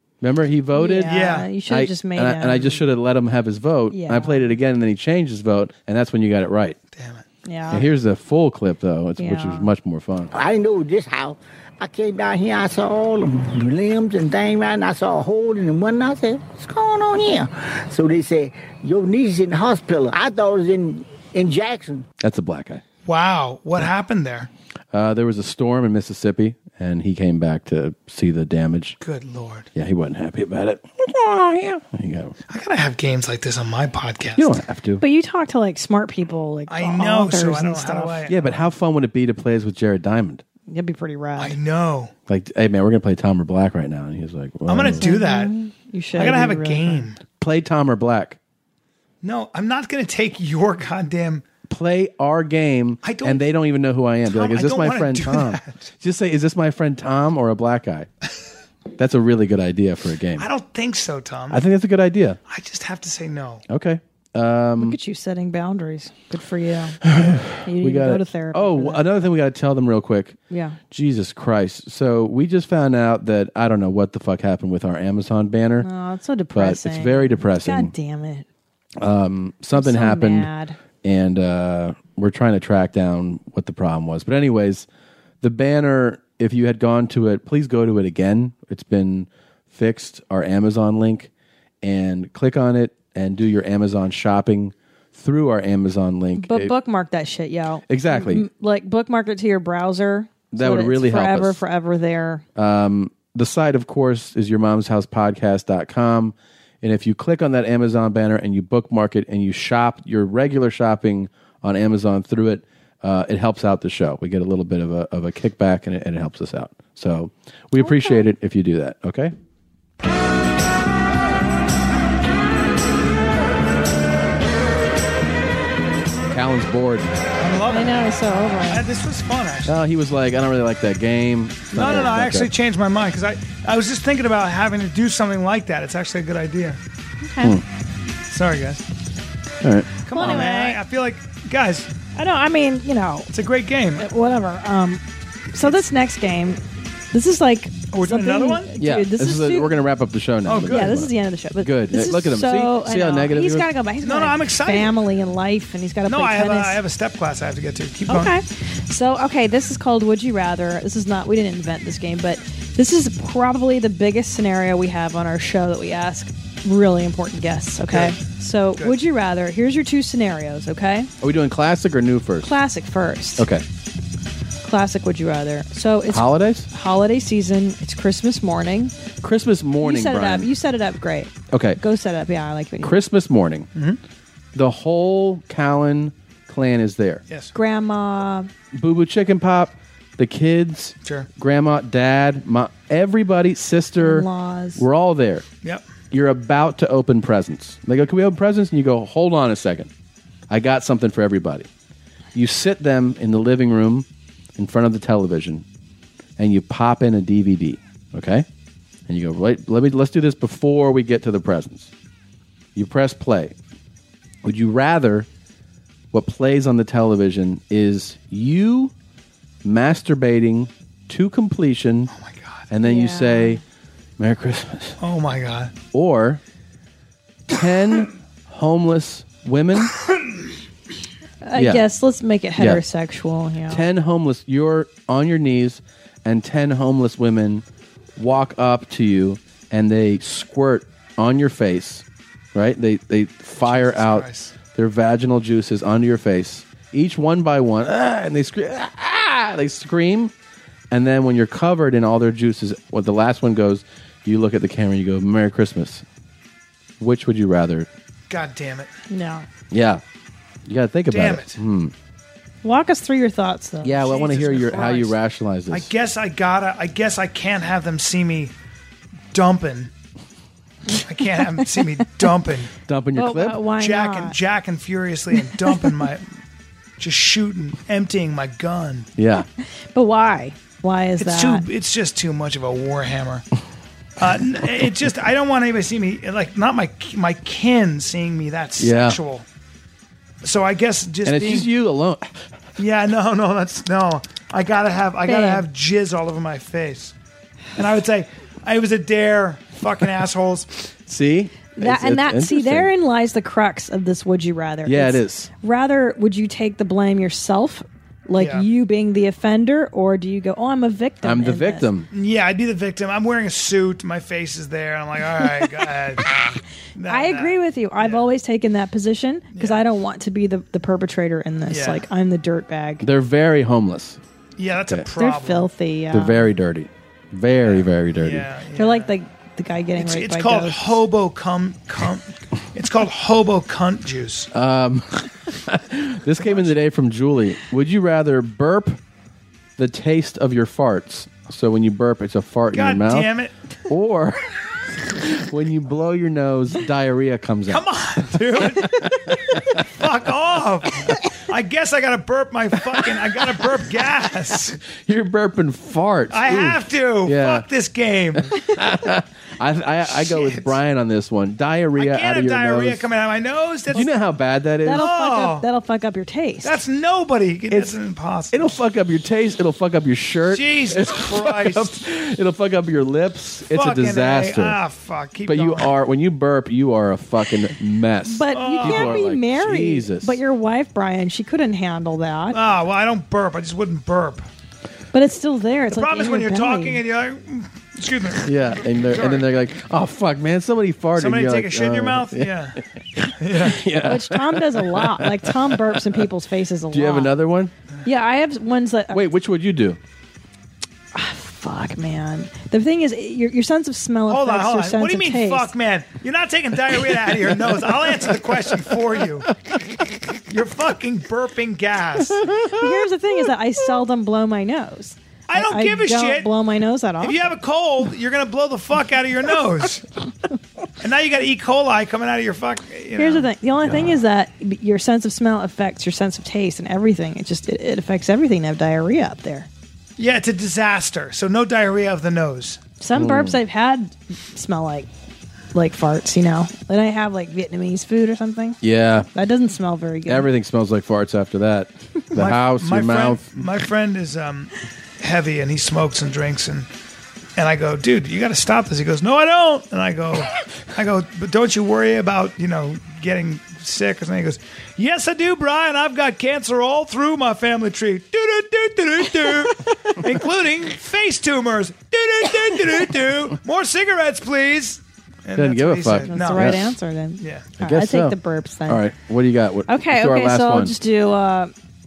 Remember, he voted. yeah, yeah. you should I- have just made and I, him. and I just should have let him have his vote. And I Yeah. played it again, and then he changed his vote, and that's when you got it right. Damn it. yeah. And here's the full clip though, it's, which Yeah. was much more fun. I know this house. I came down here, I saw all them limbs and thing right, and I saw a hole in the one. I said, "What's going on here?" So they said, "Your niece is in the hospital." I thought it was in in Jackson. That's a black guy. Wow. What happened there? Uh, there was a storm in Mississippi, and he came back to see the damage. Good lord. Yeah, he wasn't happy about it. What's going on here? He got- I gotta have games like this on my podcast. you don't have to. But you talk to like smart people, like I know. authors So I and don't know how stuff. do I. yeah, but how fun would it be to play as with Jared Diamond? That'd be pretty rad. I know. Like, hey man, we're gonna play Tom or Black right now, and he's like, well, I'm gonna do that. you should. I gotta It'd have a be really fun. game. play Tom or Black. No, I'm not gonna take your goddamn. Play our game, I don't- and they don't even know who I am. Be Tom, like, is I this don't my wanna friend do Tom? that. Just say, is this my friend Tom or a black guy? that's a really good idea for a game. I I, don't think so, Tom. think that's a good idea. I just have to say no. Okay. Um, Look at you setting boundaries. Good for you. You didn't we even got go to therapy. Oh, for that. another thing we got to tell them real quick. yeah. Jesus Christ. So we just found out that I don't know what the fuck happened with our Amazon banner. Oh, it's so But it's depressing. very depressing. God damn it. Something so happened mad. and uh, we're trying to track down what the problem was. But anyways, the banner if you had gone to it, please go to it again. It's been fixed our Amazon link and click on it and do your Amazon shopping through our Amazon link. But It- bookmark that shit, yo. Exactly. Like bookmark it to your browser. That so would it's really help forever, us. Uh, Forever, there. the site of course is your mom's house podcast.com and if you click on that amazon banner and you bookmark it and you shop your regular shopping on amazon through it uh, it helps out the show we get a little bit of a, of a kickback and it, and it helps us out so we appreciate it if you do that okay Callan's bored. I love I it. know. It's so over. Uh, this was fun, actually. Oh, he was like, I don't really like that game. It's No, not no, good. no. I Okay. actually changed my mind because I, I was just thinking about having to do something like that. It's actually a good idea. Okay. Sorry, guys. All right. Come on, man. I, I feel like, guys, I know. I mean, you know, it's a great game. whatever. Um, so this next game, this is like. Oh, we're doing something- another one? Dude, Yeah, this, is, the- su- we're gonna wrap up the show now. Oh, But- good. Yeah, this is the end of the show. But Good. This Hey, is look at him. So, See- I see how know. negative He's he was? got to go back. He's No, gotta no, I'm have excited. Family and life, and he's got to No, play I have, a, tennis. I have a step class I have to get to. Keep going. Okay. So, okay, this is called Would You Rather. This is not, we didn't invent this game, but this is probably the biggest scenario we have on our show that we ask really important guests, okay? So, Good. Would You Rather, here's your two scenarios, okay? Are we doing classic or new first? Classic first. okay. Classic Would You Rather. So it's Holidays? Holiday season. It's Christmas morning. Christmas morning, You set Brian. it up. You set it up great. Okay. Go set it up. Yeah, I like what you Christmas morning. The whole Cowan clan is there. Yes. Grandma. Boo Boo Chicken Pop, the kids, Sure. grandma, dad, my everybody, sister, In-laws. we're all there. Yep. You're about to open presents. They go, "Can we open presents?" And you go, "Hold on a second, I got something for everybody." You sit them in the living room, in front of the television, and you pop in a DVD. Okay, and you go, "Let, let me let's do this before we get to the presents." You press play. Would you rather what plays on the television is you masturbating to completion. Oh my god! And then you Yeah. say, "Merry Christmas." Oh my god. Or ten homeless women. I Yeah. guess let's make it Yeah. heterosexual. Yeah. Ten homeless. You're on your knees, and ten homeless women walk up to you, and they squirt on your face. Right? They they fire out their vaginal juices onto your face, each one by one, ah, and they scream. Ah, they scream, and then when you're covered in all their juices, what the last one goes, you look at the camera, and you go, "Merry Christmas." Which would you rather? God damn it. No. Yeah, you got to think about Damn it. Hmm. Walk us through your thoughts, though. Yeah, well, I want to hear your how you Christ. rationalize this. I guess I gotta. I guess I can't have them see me dumping. I can't have them see me dumping. Dumping your Well, clip? uh, why jacking, not? jacking furiously and dumping my, just shooting, emptying my gun. Yeah. But why? Why is it's that? too. It's just too much of a warhammer. Uh, n- it just. I don't want anybody to see me like not my my kin seeing me that Yeah. sexual. So I guess just and it's being, just you alone. Yeah, no, no, that's no. I gotta have I gotta Babe. have jizz all over my face. And I would say, I was a dare, fucking assholes. See? That, and that see therein lies the crux of this would you rather Yeah, it is. rather would you take the blame yourself like you being the offender or do you go oh i'm a victim I'm the in this? victim. Yeah, I'd be the victim. I'm wearing a suit, my face is there, and I'm like, all right, go ahead. i agree with you i've always taken that position because i don't want to be the, the perpetrator in this Yeah. like i'm the dirtbag They're very homeless. Yeah, that's Okay. they're filthy yeah. Oh. They're very dirty. Very, very dirty. They're like the the guy getting It's, raped it's by called ghosts. hobo cum cum it's called hobo cunt juice. Um, this came in today from Julie. Would you rather burp the taste of your farts? So when you burp, it's a fart in God your mouth. damn it. Or when you blow your nose, diarrhea comes out. Come on, dude. Fuck off. I guess I gotta burp my fucking I gotta burp gas. You're burping farts. I Ooh. have to. Yeah. Fuck this game. I, I, I go with Brian on this one. Diarrhea out of your diarrhea nose. coming out of my nose. That's, Do you know how bad that is? that'll, fuck Oh. up, that'll fuck up your taste that's nobody. It's impossible. It'll fuck up your taste. It'll fuck up your shirt. Jesus It'll Christ. Fuck up, it'll fuck up your lips. It's Fucking a disaster. Ah, fuck. Keep but you going. are when you burp, you are a fucking mess. but you People can't are be like, married Jesus. but your wife brian she couldn't handle that Ah, well, I don't burp. I just wouldn't burp. but it's still there it's the like problem in is when your you're belly. talking and you're like, "Mm, excuse me. yeah, and, they're- and then they're like, "Oh fuck, man, somebody farted." Somebody You're take like, a shit in your "Oh." mouth? Yeah. yeah. yeah. Which Tom does a lot. Like Tom burps in people's faces a Do you lot. have another one? Yeah, I have ones that. Wait, which would you do? fuck, man. The thing is, your, your sense of smell Hold on, affects hold your on. sense What do you of mean, taste. fuck, man? You're not taking diarrhea out of your nose. I'll answer the question for you. You're fucking burping gas. But here's the thing: is that I seldom blow my nose. I don't give a don't shit. Blow my nose at all. If you have a cold, you're gonna blow the fuck out of your nose, and now you got E. coli coming out of your fuck. You Here's know. the thing. The only thing is that b- your sense of smell affects your sense of taste and everything. It just it, it affects everything. to have diarrhea up there. Yeah, it's a disaster. So no diarrhea of the nose. Some Mm. burps I've had smell like like farts. You know, then I have like Vietnamese food or something. Yeah, That doesn't smell very good. everything smells like farts after that. The house, my your friend, mouth. My friend is um, heavy and he smokes and drinks and and I go, dude, you got to stop this. He goes, no, I don't. And I go, I go, but don't you worry about you know getting sick or something. He goes, yes, I do, Brian. I've got cancer all through my family tree, do do do do do, including face tumors. Do do do do do do. More cigarettes, please. And Didn't that's give what a he fuck. said. That's No. the right Yes. answer then. Yeah, I All right, guess I take so. the burps then. All right, what do you got? What, Okay, let's do our okay, last so I'll one. just do uh